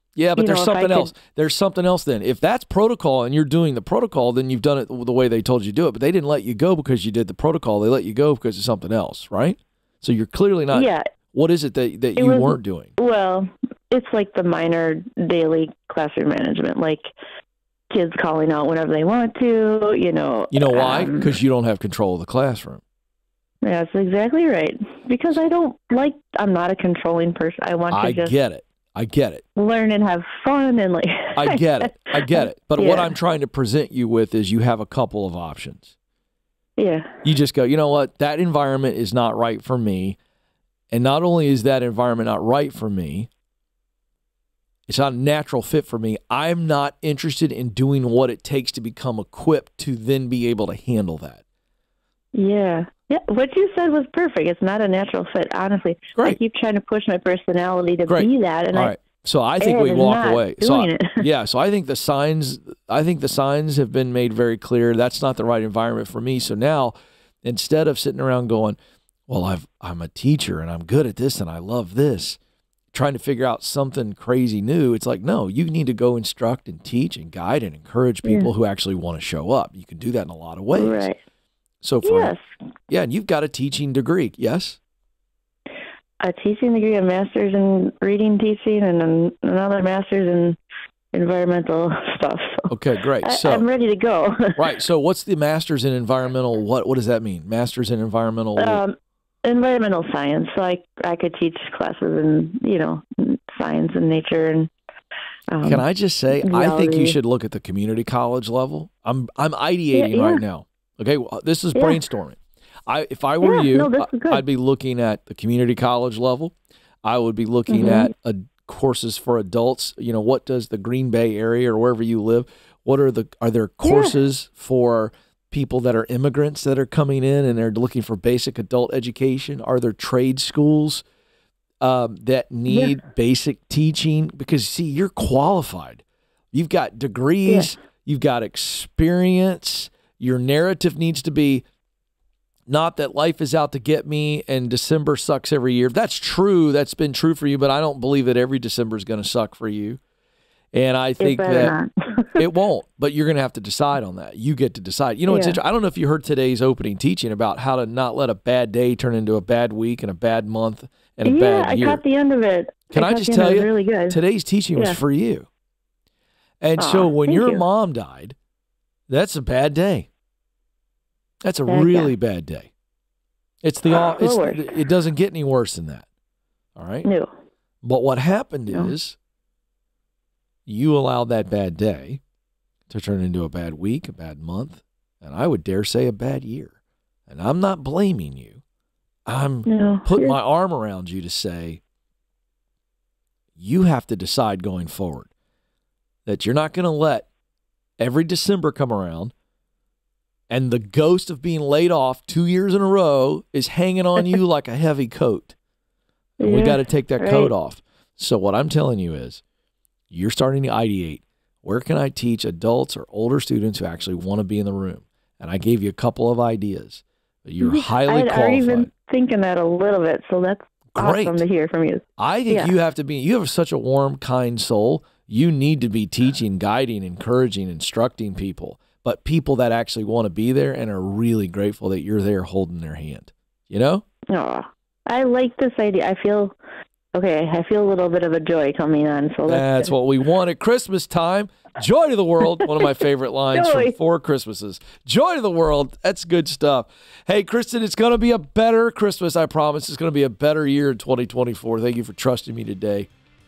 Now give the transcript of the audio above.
Yeah, but there's know, something could- else. There's something else then. If that's protocol and you're doing the protocol, then you've done it the way they told you to do it. But they didn't let you go because you did the protocol. They let you go because of something else, right? So you're clearly not. yeah. What is it that, that It you was- weren't doing? Well, it's like the minor daily classroom management, like kids calling out whenever they want to. You know. You know why? um, Because you don't have control of the classroom. That's exactly right. Because I don't like. I'm not a controlling person. I want to I just get it. I get it. learn and have fun and like. I get it. I get it. But what I'm trying to present you with is you have a couple of options. yeah. You just go, you know what? That environment is not right for me. And not only is that environment not right for me, it's not a natural fit for me. I'm not interested in doing what it takes to become equipped to then be able to handle that. Yeah. Yeah. What you said was perfect. It's not a natural fit, honestly. Great. I keep trying to push my personality to Great. be that, and All I right. So I think we walk away. So I- yeah, so I think the signs I think the signs have been made very clear. That's not the right environment for me. So now instead of sitting around going, "Well, I've I'm a teacher and I'm good at this and I love this," trying to figure out something crazy new, it's like, "No, you need to go instruct and teach and guide and encourage Yeah. people who actually want to show up. You can do that in a lot of ways." Right. So for Yes. yeah, and you've got a teaching degree. Yes? A teaching degree, a master's in reading teaching, and an, another master's in environmental stuff. So Okay, great. I, So I'm ready to go. right. So what's the masters in environmental what what does that mean? Masters in environmental um, environmental science. So I I could teach classes in you know science and nature and. Um, Can I just say, I think you should look at the community college level. I'm I'm ideating yeah. right now. Okay, well, this is Yeah. brainstorming. I if I were Yeah, you, no, this is good. I- I'd be looking at the community college level. I would be looking Mhm. at uh courses for adults. You know, what does the Green Bay area or wherever you live? What are the are there courses for people that are immigrants that are coming in and they're looking for basic adult education? Are there trade schools? um, that need basic teaching because see, you're qualified. You've got degrees, you've got experience. Your narrative needs to be not that life is out to get me and December sucks every year. That's true. That's been true for you, but I don't believe that every December is going to suck for you. And I think that it won't, but you're going to have to decide on that. You get to decide. You know, it's Yeah. interesting. I don't know if you heard today's opening teaching about how to not let a bad day turn into a bad week and a bad month and a yeah, bad I caught the end of it. Can I caught just tell you, Really good. Today's teaching was for you. And Aw, so when your you. mom died, that's a bad day. That's a yeah. really bad day. It's the oh, all. It's, it doesn't get any worse than that. All right. No. But what happened No. is you allowed that bad day to turn into a bad week, a bad month, and I would dare say a bad year. And I'm not blaming you. I'm No. putting my arm around you to say you have to decide going forward that you're not going to let every December come around and the ghost of being laid off two years in a row is hanging on you like a heavy coat. And we Yeah, got to take that right. coat off. So what I'm telling you is you're starting to ideate where can I teach adults or older students who actually want to be in the room? And I gave you a couple of ideas. You're mhm. highly I'd qualified. already been thinking that a little bit, so that's Great. awesome to hear from you. I think Yeah. you have to be, you have such a warm, kind soul. You need to be teaching, guiding, encouraging, instructing people, but people that actually want to be there and are really grateful that you're there holding their hand. You know? Oh, I like this idea. I feel okay. I feel a little bit of a joy coming on. So that's, what we want at Christmas time. Joy to the world. One of my favorite lines from Four Christmases. Joy to the world. That's good stuff. Hey, Kristen, it's going to be a better Christmas. I promise. It's going to be a better year in 2024. Thank you for trusting me today.